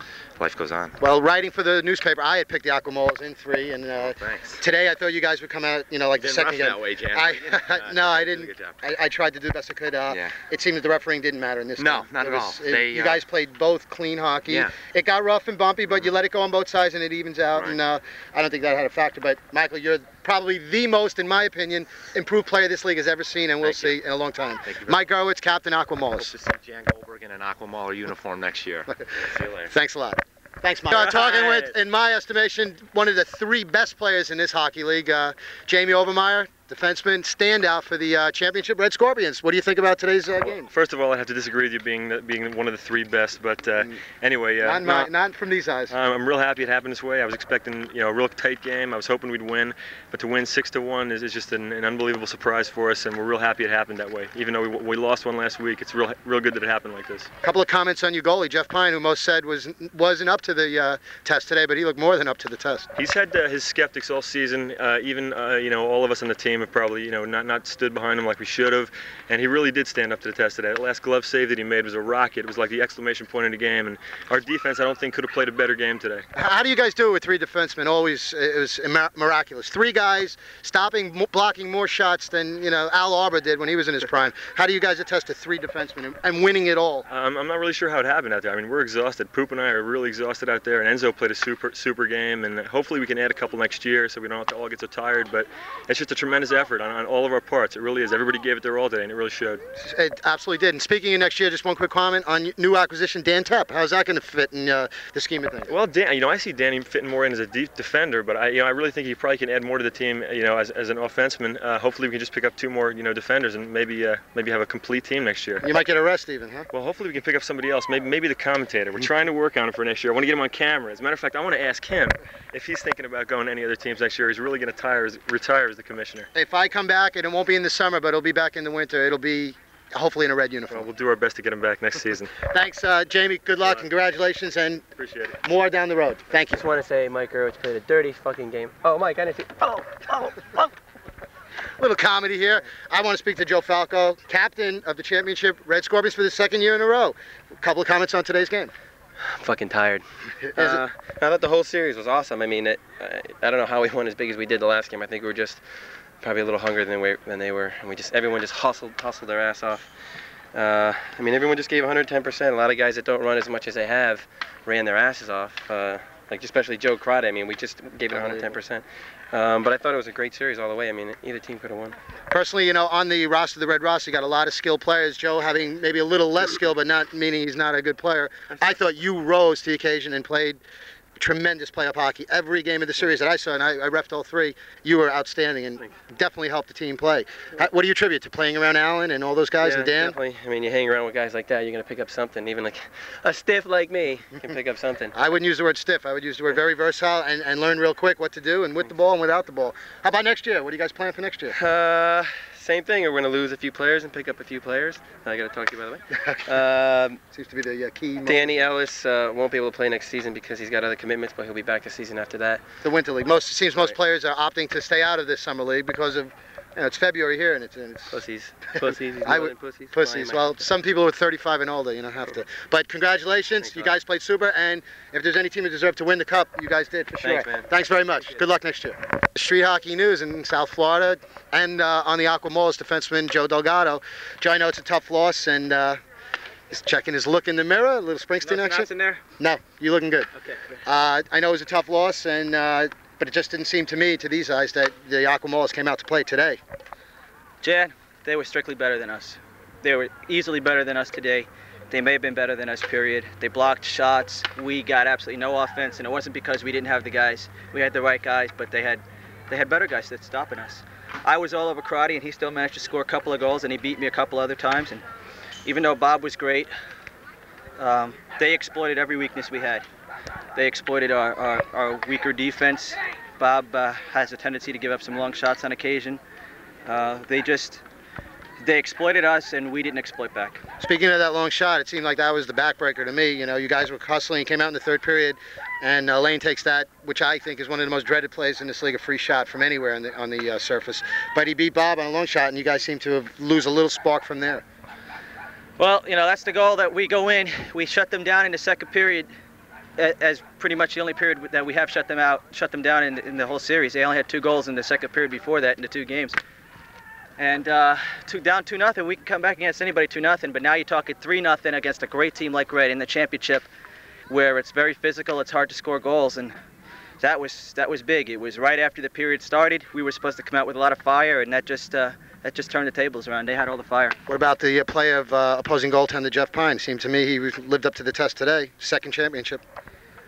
life goes on. Well, writing for the newspaper, I had picked the Aqua Maulers in three, and uh, Thanks. today I thought you guys would come out, you know, like the second that way, Jan. I, Uh, no, I didn't. I, I tried to do the best I could. Uh, Yeah. It seemed that the refereeing didn't matter in this No, game. not It at was- all. it- They, you uh, guys played both clean hockey. Yeah. It got rough and bumpy, but you let it go on both sides and it evens out. Right. And uh, I don't think that had a factor. But Michael, you're probably the most, in my opinion, improved player this league has ever seen, and we'll see in a long time. Thank you Mike Gurowitz, Captain Hope Aqua Maulers. to see Jan Goldberg in an Aqua Mauler uniform next year. see you later. Thanks a lot. Thanks, Mike. Uh, talking with, in my estimation, one of the three best players in this hockey league, uh, Jamie Overmeyer, defenseman, standout for the uh, championship Red Scorpions. What do you think about today's uh, game? First of all, I have to disagree with you being the, being one of the three best. But uh, anyway, uh, not, my, not from these eyes. I'm real happy it happened this way. I was expecting you know a real tight game. I was hoping we'd win, but to win six to one is, is just an, an unbelievable surprise for us, and we're real happy it happened that way. Even though we, we lost one last week, it's real real good that it happened like this. A couple of comments on your goalie, Jeff Pine, who most said was wasn't up to the uh, test today, but he looked more than up to the test. He's had uh, his skeptics all season. Uh, even uh, you know all of us on the team have probably you know not not stood behind him like we should have, and he really did stand up to the test today. That last glove save that he made was a rocket. It was like the exclamation point in the game, and our defense I don't think could have played a better game today. How do you guys do it with three defensemen? Always, it was miraculous. Three guys stopping, blocking more shots than you know Al Arbour did when he was in his prime. How do you guys attest to three defensemen and, and winning it all? Um, I'm not really sure how it happened out there. I mean, we're exhausted. Poop and I are really exhausted out there, and Enzo played a super super game, and hopefully we can add a couple next year so we don't have to all get so tired. But it's just a tremendous tremendous effort on, on all of our parts. It really is. Everybody gave it their all today, and it really showed. It absolutely did. And speaking of next year, just one quick comment on new acquisition, Dan Tepp. How's that going to fit in uh, the scheme of things? Well, Dan, you know, I see Danny fitting more in as a deep defender, but I, you know, I really think he probably can add more to the team. You know, as, as an offenseman. Uh, hopefully, we can just pick up two more, you know, defenders and maybe uh, maybe have a complete team next year. You might get a rest even, huh? Well, hopefully we can pick up somebody else. Maybe maybe the commentator. We're trying to work on it for next year. I want to get him on camera. As a matter of fact, I want to ask him if he's thinking about going to any other teams next year. He's really going to retire as the commissioner. If I come back, and it won't be in the summer, but it'll be back in the winter. It'll be hopefully in a red uniform. Well, we'll do our best to get him back next season. Thanks, uh, Jamie. Good luck. Congratulations, and appreciate it. More down the road. Thank you. Just want to say Mike Gurowitz played a dirty fucking game. Oh, Mike, I didn't see. Oh, oh, oh. Little comedy here. I want to speak to Joe Falco, captain of the championship Red Scorpions for the second year in a row. A couple of comments on today's game. I'm fucking tired. Uh, I thought the whole series was awesome. I mean, it, I don't know how we won as big as we did the last game. I think we were just probably a little hungrier than, we, than they were, and we just everyone just hustled hustled their ass off. Uh, I mean, everyone just gave 110%. A lot of guys that don't run as much as they have ran their asses off. Uh, like especially Joe Crotty. I mean, we just gave it 110%. Um, but I thought it was a great series all the way. I mean, either team could have won. Personally, you know, on the roster, the Red roster, you got a lot of skilled players. Joe having maybe a little less skill, but not meaning he's not a good player. I thought you rose to the occasion and played tremendous playoff hockey. Every game of the series that I saw, and I, I refed all three, you were outstanding and definitely helped the team play. What do you attribute to playing around Allen and all those guys yeah, and Dan? Definitely. I mean, you hang around with guys like that, you're going to pick up something. Even like a stiff like me can pick up something. I wouldn't use the word stiff. I would use the word very versatile and, and learn real quick what to do and with the ball and without the ball. How about next year? What do you guys plan for next year? Uh, same thing. We're going to lose a few players and pick up a few players. I got to talk to you, by the way. um, Seems to be the uh, key. Moment. Danny Ellis uh, won't be able to play next season because he's got other commitments, but he'll be back the season after that. The Winter League. Most it seems most right. players are opting to stay out of this summer league because of you know, it's February here and it's, and it's pussies, pussies, I would, pussies. Pussies. Well, some people are 35 and older, you don't have to. But congratulations, Thanks, you guys played super, and if there's any team that deserve to win the cup, you guys did for sure. Thanks, Thanks very much. Good luck next year. Street hockey news in South Florida, and uh, on the Aqua defenseman Joe Delgado. Joe, I know it's a tough loss, and. Uh, He's checking his look in the mirror, a little Springsteen no action. in there? No, you're looking good. Okay. Uh, I know it was a tough loss, and uh, but it just didn't seem to me, to these eyes, that the Aqua Maulers came out to play today. Jan, they were strictly better than us. They were easily better than us today. They may have been better than us, period. They blocked shots. We got absolutely no offense, and it wasn't because we didn't have the guys. We had the right guys, but they had they had better guys that's stopping us. I was all over Crotty, and he still managed to score a couple of goals, and he beat me a couple other times. And even though Bob was great, um, they exploited every weakness we had. They exploited our, our, our weaker defense. Bob uh, has a tendency to give up some long shots on occasion. Uh, they just they exploited us and we didn't exploit back. Speaking of that long shot, it seemed like that was the backbreaker to me. You know, you guys were hustling, came out in the third period, and uh, Lane takes that, which I think is one of the most dreaded plays in this league, a free shot from anywhere on the, on the uh, surface. But he beat Bob on a long shot, and you guys seem to lose a little spark from there. Well, you know, that's the goal that we go in. We shut them down in the second period as pretty much the only period that we have shut them out, shut them down in, in the whole series. They only had two goals in the second period before that in the two games. And uh, two, down 2 nothing, we can come back against anybody 2 nothing. but now you're talking 3 nothing against a great team like Red in the championship where it's very physical, it's hard to score goals. And that was, that was big. It was right after the period started. We were supposed to come out with a lot of fire, and that just, uh, that just turned the tables around. They had all the fire. What about the uh, play of uh, opposing goaltender Jeff Pine? Seemed to me he lived up to the test today. Second championship.